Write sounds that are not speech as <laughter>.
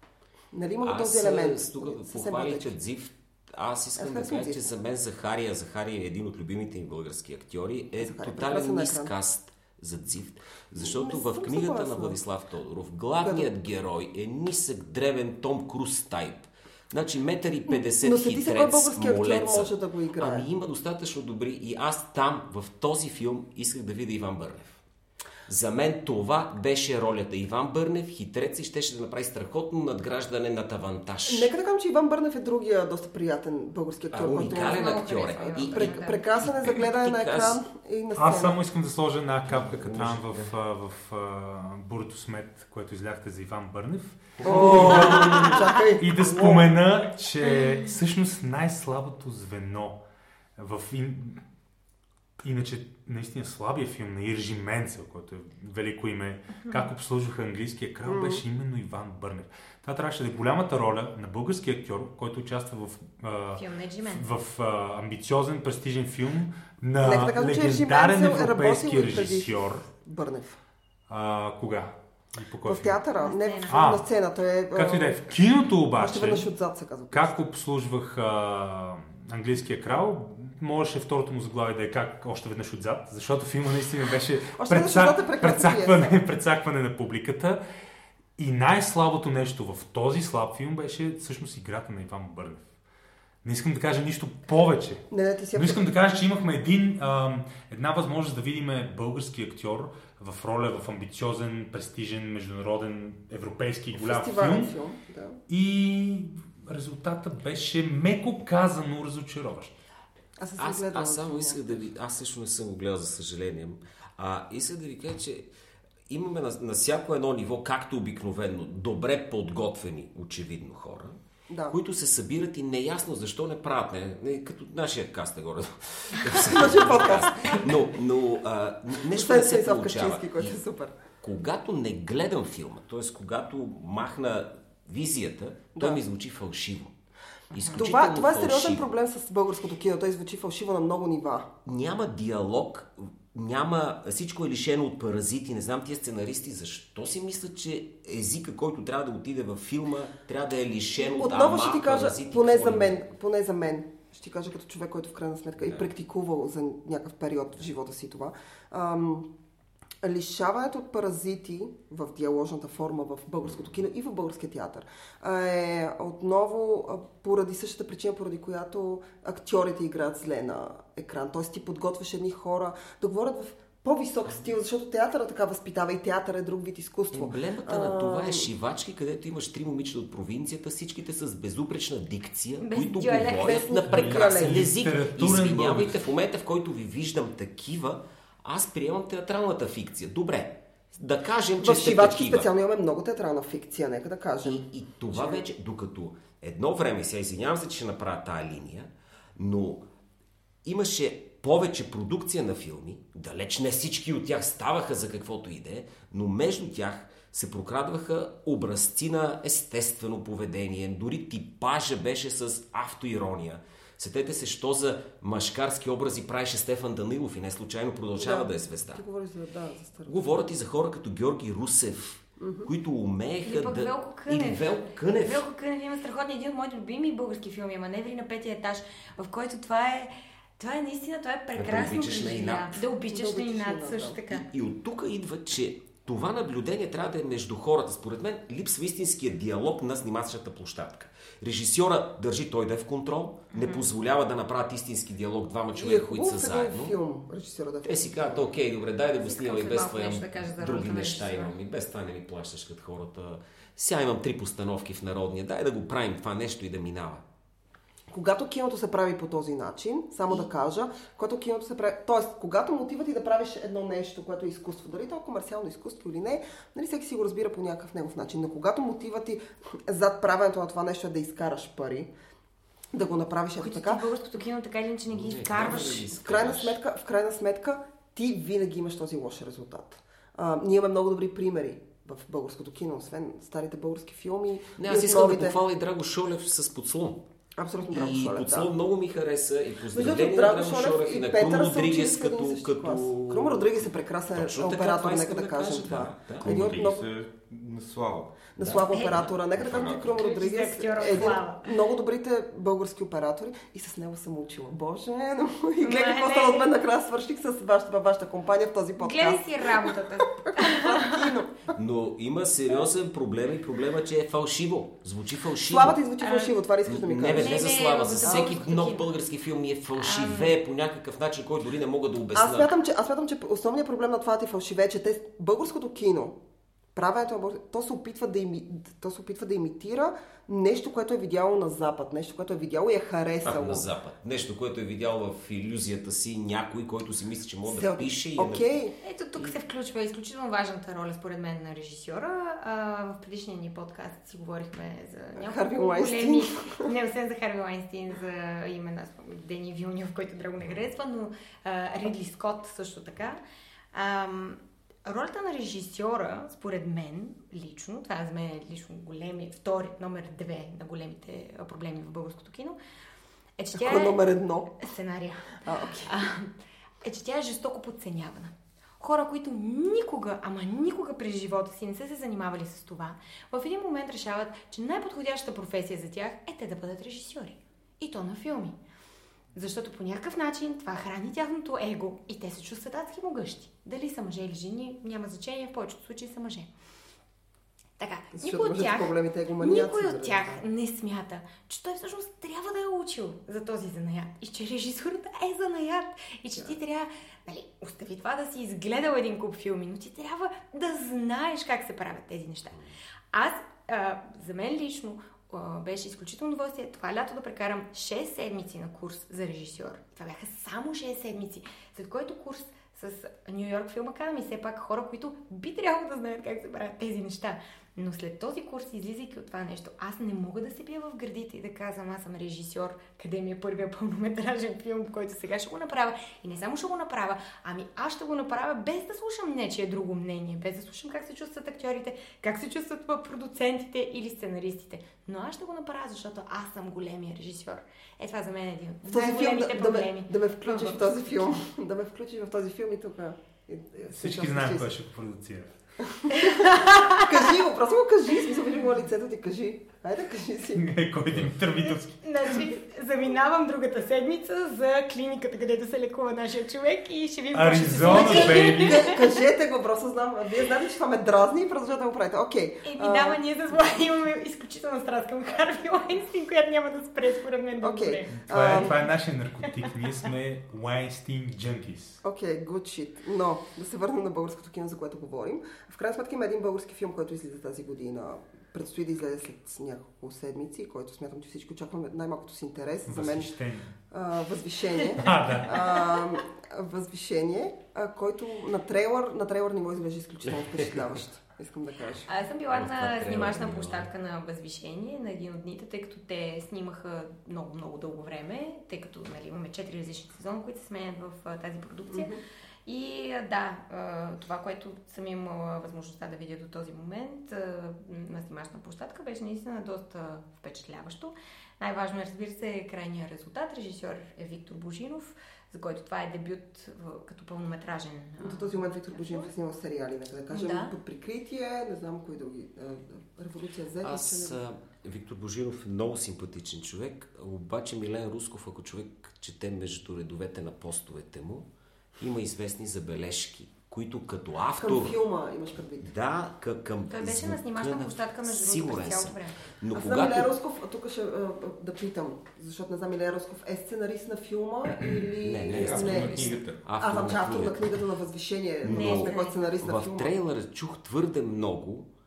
Нали има този Аз елемент? е, тук похвалихте младежки. Дзив. Аз искам Аз да кажа, че за мен Захария, Захария е един от любимите ми български актьори, е Захари е тотален мискаст за Дзив. Защото Не в книгата на. Владислав Тодоров, главният герой е нисък, древен Том Круз тайп. Значи метър и 50 Но сети се кой хитрец, български актьор може да го играе. Ами има достатъчно добри и аз там, в този филм, исках да видя Иван Бърнев. За мен това беше ролята. Иван Бърнев, хитрец и щеше да направи страхотно надграждане на тавантаж. Нека да кажем, че Иван Бърнев е другия доста приятен български А, актьор, който уникален Много актьор е. И, и, Пре- прекрасен е за гледане на екран и на сцена. Аз само искам да сложа една капка катран в, а, в, в бурето смет, което изляхте за Иван Бърнев. <laughs> И да спомена, че всъщност най-слабото звено в. Иначе, наистина слабия филм на Иржи Менцел, който е велико име, как обслужваха английския крал, беше именно Иван Бърнев. Това трябваше да е голямата роля на български актьор, който участва в, а, Филм на Джимен. в а, амбициозен, престижен филм Нека на да че Иржи легендарен е европейски режисьор. Бърнев. А, кога? В театъра, не сцена. в, А, на сцената. Е, Както и да е. В киното Още обаче, веднъж отзад се казва. как обслужвах а, английския крал, можеше второто му заглавие да е как още веднъж отзад, защото филма наистина беше отзад е на публиката. И най-слабото нещо в този слаб филм беше всъщност играта на Иван Бърнев. Не искам да кажа нищо повече. Не, не, ти си Но искам да кажа, че имахме един, а, една възможност да видим български актьор в роля в амбициозен, престижен, международен, европейски голям фестивален филм. филм. Да. И резултатът беше меко казано разочароващ. Аз Аз, гледала аз само исках да ви... Аз също не съм го гледал, за съжаление. А, исках да ви кажа, че имаме на, на всяко едно ниво, както обикновено, добре подготвени, очевидно хора, Да. които се събират и неясно защо не правят, не, не като нашия каст е горе. <laughs> Нашия подкаст. но, но а, нещо не се получава. Който е супер. когато не гледам филма, т.е. когато махна визията, той Да. ми звучи фалшиво. Това, Изключително това е сериозен фалшиво. проблем с българското кино. Той звучи фалшиво на много нива. няма диалог, няма, всичко е лишено от паразити. Не знам тия сценаристи защо си мислят, че езика, който трябва да отиде във филма, трябва да е лишен от Отново ама, ще ти кажа, паразити, поне за мен, поне за мен, ще ти кажа като човек, който в крайна сметка и практикувал за някакъв период в живота си това. Ам, лишаването от паразити в диаложната форма в българското кино и в българския театър е отново поради същата причина, поради която актьорите играят зле на екран. Тоест ти подготвяш едни хора да говорят в по-висок стил, защото театъра така възпитава и театър е друг вид изкуство. Емблемата А, на това е шивачки, където имаш три момичета от провинцията, всичките с безупречна дикция, Без които говорят Без на прекрасен език. Извинявайте, в момента, в който ви виждам такива, аз приемам театралната фикция. Добре, да кажем, че В шивачки специално имаме много театрална фикция, нека да кажем. И, и това вече, докато едно време, сега извинявам се, че ще направя тая линия, но имаше повече продукция на филми, далеч не всички от тях ставаха за каквото и да е, но между тях се прокрадваха образци на естествено поведение, дори типажа беше с автоирония. Сетете се, що за машкарски образи правеше Стефан Данилов и не случайно продължава да, е звезда. Ти говориш за, да, за старо. Говорят и за хора като Георги Русев, които умееха Или пък да... Велко Кънев. Или Велко Кънев. Велко Кънев има страхотни един от моите любими български филми, Маневри на петия етаж, в който това е това е наистина, това е прекрасно обичаш на инат. Да обичаш Да на обичаш на инат, също да. така. И от тук идва, че това наблюдение трябва да е между хората. Според мен липсва истинския диалог на снимачната площадка. Режисьора държи той да е в контрол, не позволява да направят истински диалог двама И е човека, които са заедно. филм, режисьора да е Те си казват, окей, добре, дай да го снимам и без това имам да други неща имам. И без това не ми плащаш като хората. Сега имам три постановки в Народния, дай да го правим това нещо и да минава. Когато киното се прави по този начин, само да кажа, когато киното се прави, т.е. когато мотивът ти да правиш едно нещо, което е изкуство, дали то е комерциално изкуство или не, нали всеки си го разбира по някакъв негов начин, но когато мотивът ти зад правенето на това нещо е да изкараш пари, да го направиш ето ти така, в българското кино така или иначе не ги изкарваш. да в крайна, сметка, в крайна сметка ти винаги имаш този лош резултат. А, ние имаме много добри примери в българското кино, освен старите български филми. Не, и аз искам да новите. похваля и Драго Шолев с подслон. Абсолютно браво, И Шолев, подслон да. много ми хареса и поздравление на Драго Драго Шолев и и на Крум Родригес и като... като... клас. Крум Родригес е прекрасен Точно оператор, нека да да кажем това. да. Един от Крум много, Родригес е слава. на Да. слава Е, оператора. Нека да кажем, че Крум Оператор. Родригес е един слава. от много добрите български оператори и с него съм учила. Боже, но и гледай какво става от мен накрая свърших с вашата, вашата компания в този Гледай подкаст. си работата. <laughs> Но има сериозен проблем и проблема, че е фалшиво. Звучи фалшиво. Славата и звучи фалшиво, това ли искаш да ми Не, бе, кажеш? не за Не, не, слава, за за всеки нов български филм е фалшивее по някакъв начин, който дори не мога да обясня. Аз смятам, че, аз смятам, че основният проблем на това ти фалшиве е, че те, българското кино правенето на български... То се опитва да, ими... то се опитва да имитира нещо, което е видяло на Запад, нещо, което е видяло и е харесало. А, на Запад. Нещо, което е видял в иллюзията си някой, който си мисли, че може Се- да пише и Окей. е... Ето тук се включва изключително важната роля, според мен, на режисьора. А, в предишния ни подкаст си говорихме за няколко големи... Не, освен за Харви Лайнстин, за имена Дени Вилнев, който драго не харесва, но а, Ридли Скот също така. Ам, ролята на режисьора, според мен, лично, това за мен е лично големи, втори, номер две на големите проблеми в българското кино, е, че тя е номер едно? сценария А, а, е, че тя е жестоко подценявана. Хора, които никога, ама никога през живота си не са се занимавали с това, в един момент решават, че най-подходящата професия за тях е те да бъдат режисьори. И то на филми. Защото по някакъв начин това храни тяхното его и те се чувстват адски могъщи. Дали са мъже или жени, няма значение, в повечето случаи са мъже. Така, никой от тях, никой от тях не смята, че той всъщност трябва да е учил за този занаят и че режисурата е занаят и че ти трябва, нали, остави това да си изгледал един куп филми, но ти трябва да знаеш как се правят тези неща. Аз, а, за мен лично, а, беше изключително удоволствие това лято да прекарам 6 седмици на курс за режисьор. Това бяха само 6 седмици, след който курс с Нью Йорк Филм Академи, все пак хора, които би трябвало да знаят как се правят тези неща. Но след този курс, излизайки от това нещо, аз не мога да се бия в гърдите и да казвам, аз съм режисьор, къде ми е първия пълнометражен филм, който сега ще го направя. И не само ще го направя, ами аз ще го направя без да слушам нечие друго мнение, без да слушам как се чувстват актьорите, как се чувстват продуцентите или сценаристите. Но аз ще го направя, защото аз съм големия режисьор. Е, това за мен е един от най-големите да, да, ме, проблеми. да ме включиш в този филм. <laughs> да ме включиш в този филм и тук. е, е, Всички знаем кой ще го продуцира. Кажи го, просто го кажи, смисъл виждам лицето ти, кажи. Айде, кажи си. <laughs> Е, Кой е Димитър Витовски? Значи, заминавам другата седмица за клиниката, където се лекува нашия човек и ще се Аризона, бейби! <laughs> Ка- Кажете го, просто знам. Вие знаете, че това ме дразни и продължавате да го правите. Окей. Еми А, да, ма ние с Влади имаме изключителна страст към Харви Лайнстин, която няма да спре според мен време. Това е, това е нашия наркотик. Ние сме Weinstein Junkies. Окей, okay, good shit. Но, да се върнем на българското кино, за което говорим. В крайна сметка има един български филм, който излиза тази година. Предстои да излезе след няколко седмици, който смятам, че всички очакваме най-малкото с интерес. За мен а, възвишение. <laughs> А, да. а, възвишение, а, който на трейлър, на трейлър не му изглежда изключително впечатляващ. Искам да кажа. Аз съм била това на трейлър снимачна площадка на Възвишение на един от дните, тъй като те снимаха много, много дълго време, тъй като нали, имаме четири различни сезона, които се сменят в а, тази продукция. И да, това, което съм имала възможността да видя до този момент на снимачна площадка, беше наистина доста впечатляващо. Най-важно е, разбира се, крайния резултат. Режисьор е Виктор Божинов, за който това е дебют като пълнометражен. До този момент Виктор Божинов е снимал сериали, нека да кажем, Да. под прикритие, не знам кои други. Революция Z. Аз, а, Виктор Божинов е много симпатичен човек, обаче Милен Русков, ако човек чете между редовете на постовете му, има известни забележки, които като автор... Към филма имаш предвид. Да, към, към Той беше на снимачна площадка между другото Сигурен съм. време. Но Аз знам Илия когато... Русков, а тук ще а, а, да питам, защото не знам Илия Русков е сценарист на филма или... Не, не е Автор на книгата. Аз знам, че автор на книгата. на Възвишение, Не, но не. е сценарист на В филма. трейлера чух твърде много